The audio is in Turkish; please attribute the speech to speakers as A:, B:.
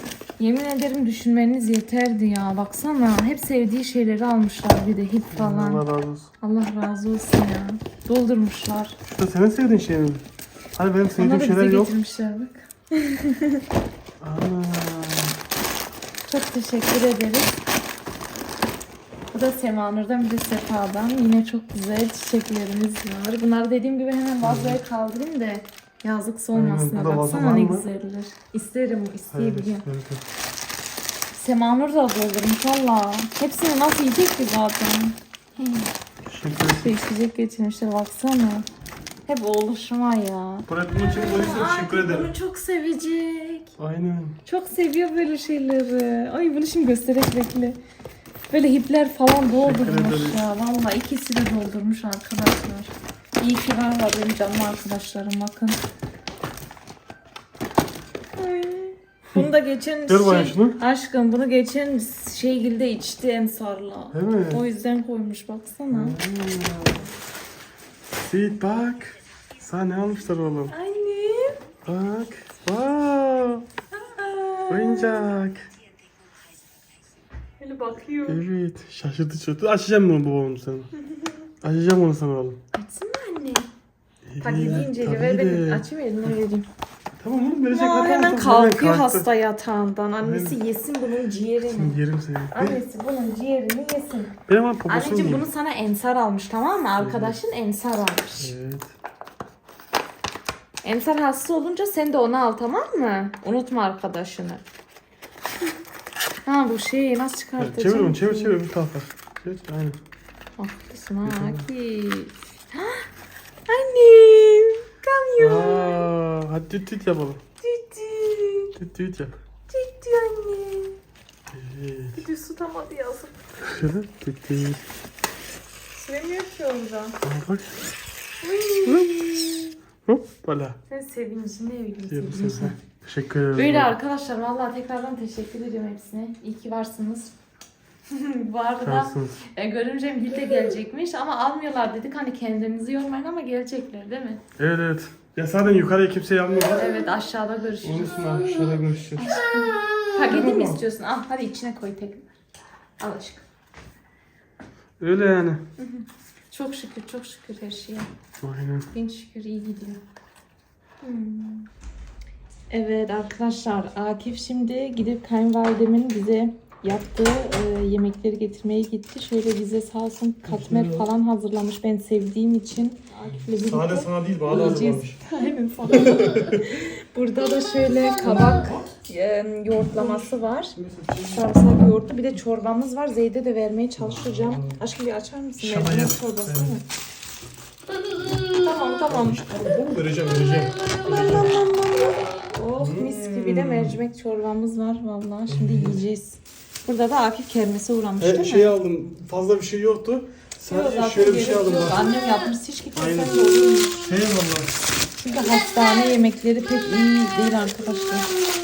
A: Yemin ederim düşünmeniz yeterdi ya. Baksana hep sevdiği şeyleri almışlar bir de hip falan.
B: Allah razı olsun.
A: Allah razı olsun ya. Doldurmuşlar.
B: Şu da senin sevdiğin şey mi? Hani benim sevdiğim şeyler yok.
A: getirmişler bak.
B: Ana.
A: Çok teşekkür ederiz. Bu da Semanur'dan bir de Sefa'dan. Yine çok güzel çiçeklerimiz var. Bunları dediğim gibi hemen vazoya kaldırayım da yazık olmasın.
B: Aynen,
A: Baksana ne güzeller. İsterim,
B: Evet,
A: isteyebiliyorum.
B: evet.
A: Semanur da doldurmuş valla. Hepsini nasıl yiyecek ki zaten? Değişecek getirmişler baksana. Hep oğluşuma ya.
B: Bırak bunun için koyuyorsun teşekkür ederim.
A: bunu çok sevecek.
B: Aynen.
A: Çok seviyor böyle şeyleri. Ay bunu şimdi göstererek bekle. Böyle hipler falan doldurmuş ya. Vallahi ikisi de doldurmuş arkadaşlar. İyi ki var benim canım arkadaşlarım bakın. Bunu da geçen
B: Ver bana
A: şey,
B: şunu.
A: aşkım bunu geçen şeygilde içti Ensar'la.
B: Değil mi?
A: O yüzden koymuş baksana.
B: Seyit bak. Sana ne almışlar oğlum?
A: Anne.
B: Bak. Wow. Oyuncak.
A: Böyle bakıyor.
B: Evet. Şaşırdı şaşırdı. Açacağım bunu babamın sana. Açacağım onu sana oğlum. Evet,
A: Paketi
B: tabii
A: ver
B: de.
A: benim açayım eline vereyim.
B: Tamam oğlum verecek.
A: Aa,
B: hadi
A: hemen kalkıyor
B: kalktı.
A: hasta yatağından. Annesi yesin bunun ciğerini.
B: Şimdi yerim seni.
A: Annesi bunun ciğerini yesin.
B: Ben ama poposunu
A: Anneciğim
B: yiyeyim.
A: bunu sana Ensar almış tamam mı? Arkadaşın Ensar almış.
B: Evet.
A: Ensar hasta olunca sen de onu al tamam mı? Unutma arkadaşını. Ha bu şeyi nasıl
B: Evet,
A: çıkartacağım?
B: çevir onu çevir
A: ki?
B: çevir bir tarafa. Çevir aynen.
A: Haklısın ha Akif. Annem. Kamyon.
B: Aa, hadi tüt tüt yapalım.
A: Ciddi.
B: Tüt tüt yap.
A: Ciddi anne.
B: Evet.
A: Bir de su tutamadı yazık.
B: Şöyle tüt tüt.
A: Süremiyor ki orada.
B: Aa, bak. Hop voilà.
A: Sen sevincini evliyim
B: Yerim
A: sevincini.
B: Teşekkür ederim.
A: Böyle arkadaşlar vallahi tekrardan teşekkür ediyorum hepsine. İyi ki varsınız. Bu arada
B: Cansınız.
A: e, görümcem Gül de gelecekmiş ama almıyorlar dedik hani kendinizi yormayın ama gelecekler değil mi?
B: Evet evet. Ya zaten yukarıya kimse almıyorlar.
A: Evet aşağıda görüşürüz.
B: Olursun abi aşağıda görüşeceğiz.
A: Paketi mi istiyorsun? Al hadi içine koy tekrar. Al aşkım.
B: Öyle yani.
A: Çok şükür çok şükür her şeye.
B: Aynen.
A: Bin şükür iyi gidiyor. Evet arkadaşlar Akif şimdi gidip kayınvalidemin bize yaptığı e, yemekleri getirmeye gitti. Şöyle bize sağ olsun katmer falan hazırlamış ben sevdiğim için. Akif'le birlikte
B: Sade sana değil bana da
A: yiyeceğiz.
B: hazırlanmış.
A: Aynen sana. Burada da şöyle kabak e, yoğurtlaması var. Sarımsak yoğurtlu bir de çorbamız var. Zeyde de vermeye çalışacağım. Aşkım bir açar mısın? Mercimek
B: yer.
A: çorbası mi? Tamam tamam.
B: Vereceğim vereceğim.
A: Oh mis gibi de mercimek çorbamız var vallahi şimdi yiyeceğiz. Burada da Akif kermese uğramış değil
B: E,
A: mi?
B: şey aldım. Fazla bir şey yoktu.
A: Yok,
B: Sadece
A: zaten
B: şöyle bir şey aldım.
A: yok.
B: bak.
A: Annem yapmış hiç
B: Aynen.
A: gitmesen de olurmuş.
B: Eyvallah.
A: Çünkü hastane yemekleri pek iyi değil arkadaşlar.